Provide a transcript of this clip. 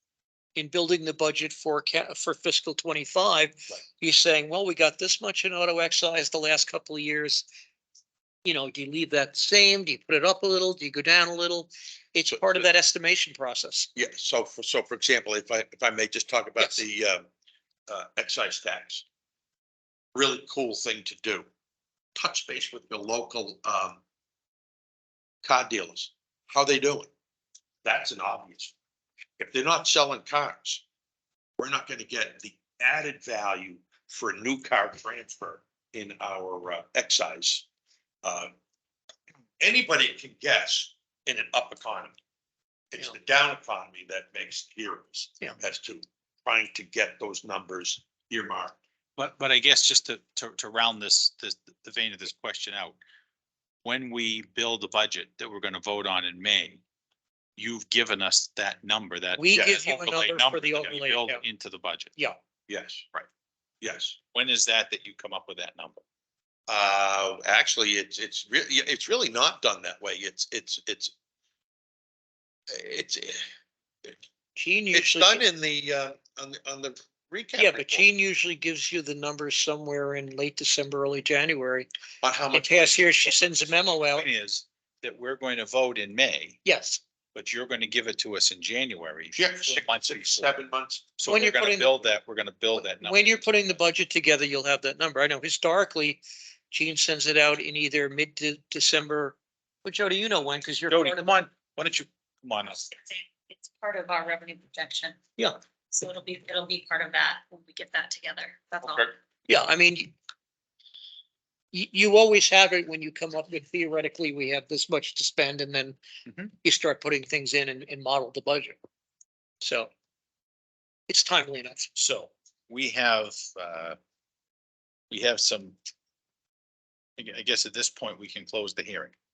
in building the budget for ca- for fiscal twenty-five, Right. you're saying, well, we got this much in auto excise the last couple of years. You know, do you leave that the same? Do you put it up a little? Do you go down a little? It's So part of the- that estimation process. Yeah, so for, so for example, if I, if I may just talk about Yes. the uh, uh, excise tax. Really cool thing to do. Touch base with your local um. Car dealers, how they doing? That's an obvious. If they're not selling cars, we're not gonna get the added value for a new car transfer in our uh, excise. Uh, Anybody can guess in an up economy. It's Yeah. the down economy that makes heroes. Yeah. As to trying to get those numbers earmarked. But, but I guess just to, to, to round this, this, the vein of this question out. When we build the budget that we're gonna vote on in May, you've given us that number, that. We yeah, give you a overlay number for number the that we overlay build account. Into the budget. Yeah, Yes. Right. Yes. When is that that you come up with that number? Uh, actually, it's, it's really, it's really not done that way. It's, it's, it's. It's, Gene it's usually. done in the, uh, on the, on the recap. Yeah, but report Gene usually gives you the numbers somewhere in late December, early January. On how In much. past years, she sends a memo out. Point is that we're going to vote in May, Yes, but you're gonna give it to us in January. Yeah, four six months six, before. seven months. So When we're you're gonna putting- build that, we're gonna build that number. when you're putting the budget together, you'll have that number. I know historically, Gene sends it out in either mid-December. Well, Jody, you know when, because you're. Jody, part of- come on, why don't you, come on up. It's part of our revenue projection. Yeah. So it'll be, it'll be part of that when we get that together. That's all. Okay. Yeah, I mean, you, you always have it when you come up with theoretically, we have this much to spend and then Mhm. you start putting things in and, and model the budget. So it's timely enough. So we have, uh, we have some. I gue- I guess at this point, we can close the hearing.